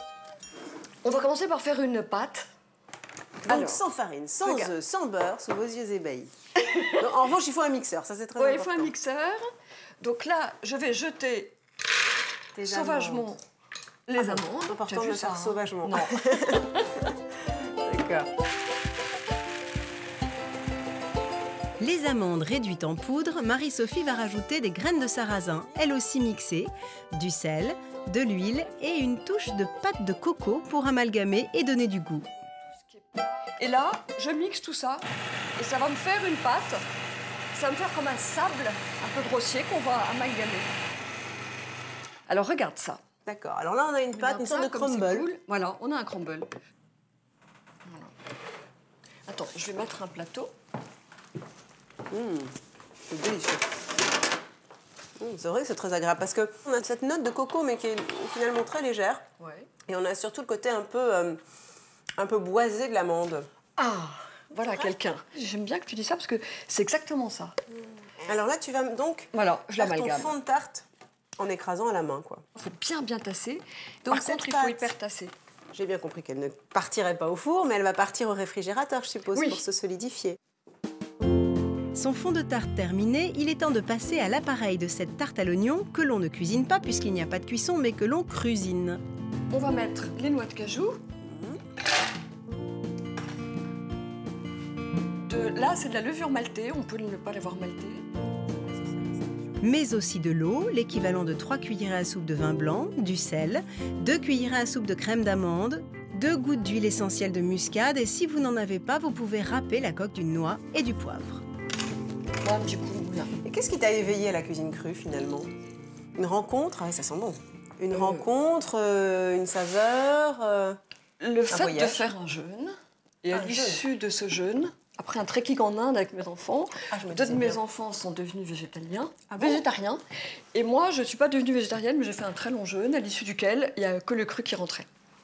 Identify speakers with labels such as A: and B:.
A: On va commencer par faire une pâte.
B: Donc
A: Alors,
B: sans farine, sans œufs, sans beurre, sous vos yeux ébahis. Non, en revanche, il faut un mixeur, ça c'est très
A: Ouais, il
B: important.
A: faut un mixeur. Donc là, je vais jeter
B: Tes
A: sauvagement les
B: Ah
A: amandes.
B: de le faire
A: hein
B: sauvagement.
A: Non.
B: D'accord.
C: Les amandes réduites en poudre, Marie-Sophie va rajouter des graines de sarrasin, elles aussi mixées, du sel, de l'huile et une touche de pâte de coco pour amalgamer et donner du goût.
A: Et là, je mixe tout ça et ça va me faire une pâte. Ça va me faire comme un sable un peu grossier qu'on va amalgamer. Alors regarde ça.
B: D'accord. Alors là, on a une pâte, une sorte de crumble.
A: cool. Voilà, on a un crumble. Voilà. Attends, je vais mettre un plateau.
B: C'est délicieux. Mmh, c'est vrai que c'est très agréable parce qu'on a cette note de coco, mais qui est finalement très légère.
A: Ouais.
B: Et on a surtout le côté un peu, euh, un peu boisé de l'amande.
A: Ah, voilà quelqu'un. J'aime bien que tu dis ça parce que c'est exactement ça.
B: Alors là, tu vas donc
A: Voilà, je
B: faire ton fond de tarte en écrasant à la main, quoi.
A: Il faut bien bien tasser.
B: Donc,
A: Par
B: cette
A: contre, il faut hyper tasser.
B: J'ai bien compris qu'elle ne partirait pas au four, mais elle va partir au réfrigérateur, je suppose,
A: Oui.
B: pour se solidifier.
C: Son fond de tarte terminé, il est temps de passer à l'appareil de cette tarte à l'oignon que l'on ne cuisine pas puisqu'il n'y a pas de cuisson mais que l'on crusine.
A: On va mettre les noix de cajou. De, là, c'est de la levure maltée. On peut ne pas l'avoir maltée.
C: Mais aussi de l'eau, l'équivalent de 3 cuillères à soupe de vin blanc, du sel, 2 cuillères à soupe de crème d'amande, 2 gouttes d'huile essentielle de muscade et si vous n'en avez pas, vous pouvez râper la coque d'une noix et du poivre.
A: Bon, un petit coup, là.
B: Et qu'est-ce qui t'a éveillé à la cuisine crue, finalement? Une rencontre? Ah ça sent bon. Une
A: Euh.
B: rencontre, euh, une saveur euh,
A: Le fait de faire un jeûne, et à l'issue de ce jeûne, après un trekking en Inde avec mes enfants,
B: Ah, me
A: deux de mes
B: bien.
A: enfants sont devenus végétaliens,
B: Ah bon
A: végétariens, et moi, je ne suis pas devenue végétarienne, mais j'ai fait un très long jeûne, à l'issue duquel il n'y a que le cru qui rentrait.